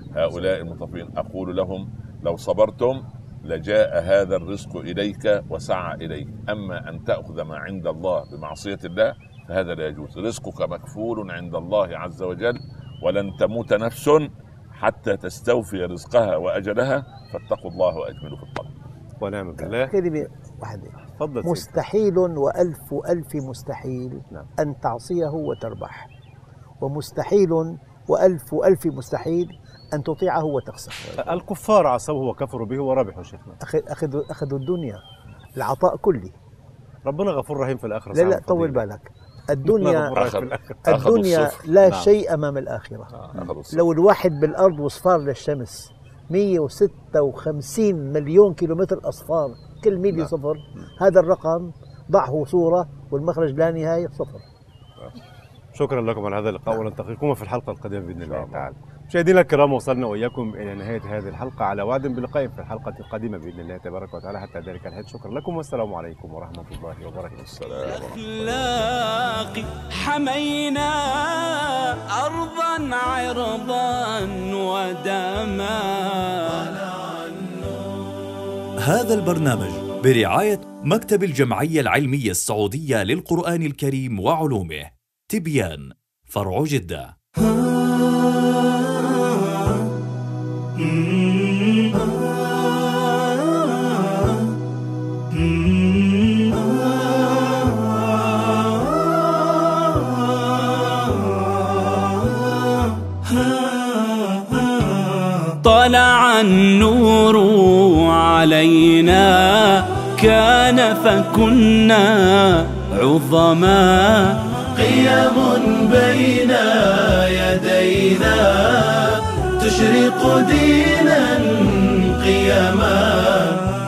هؤلاء المطفئين اقول لهم لو صبرتم لجاء هذا الرزق اليك وسعى اليك اما ان تاخذ ما عند الله بمعصيه الله فهذا لا يجوز رزقك مكفول عند الله عز وجل ولن تموت نفس حتى تستوفي رزقها واجلها فاتقوا الله واجملوا في الطلب ونعم بالله كلمة واحدة تفضل سيدي. مستحيل وألف ألف مستحيل نعم. أن تعصيه وتربح ومستحيل وألف ألف مستحيل أن تطيعه وتخسر الكفار عصوه وكفروا به وربحوا شيخنا أخذ- أخذوا أخذوا الدنيا العطاء كلي ربنا غفور رحيم في الآخرة لا سعد لا طول فضيلة. بالك الدنيا ربنا غفور رحيم في آخر. الآخرة. أخذوا الدنيا الصفر. لا نعم. شيء أمام الآخرة اخذوا الصدق. لو الواحد بالأرض وصفار للشمس 156 مليون كيلومتر أصفار كل ميلي نعم. صفر هذا الرقم ضعه صورة والمخرج لا نهاية صفر شكرا لكم على هذا اللقاء ونلتقيكم في الحلقة القادمة بإذن الله الله. تعالى مشاهدينا الكرام وصلنا وإياكم إلى نهاية هذه الحلقة على وعد بلقاء في الحلقة القادمة بإذن الله تبارك وتعالى حتى ذلك الحين شكرا لكم والسلام عليكم ورحمة الله وبركاته أخلاقي حمينا أرضا عرضا ودما هذا البرنامج برعاية مكتب الجمعية العلمية السعودية للقرآن الكريم وعلومه تبيان فرع جده طلع النور علينا كان فكنا عظما قيم بين يدينا تشرق دينا قيما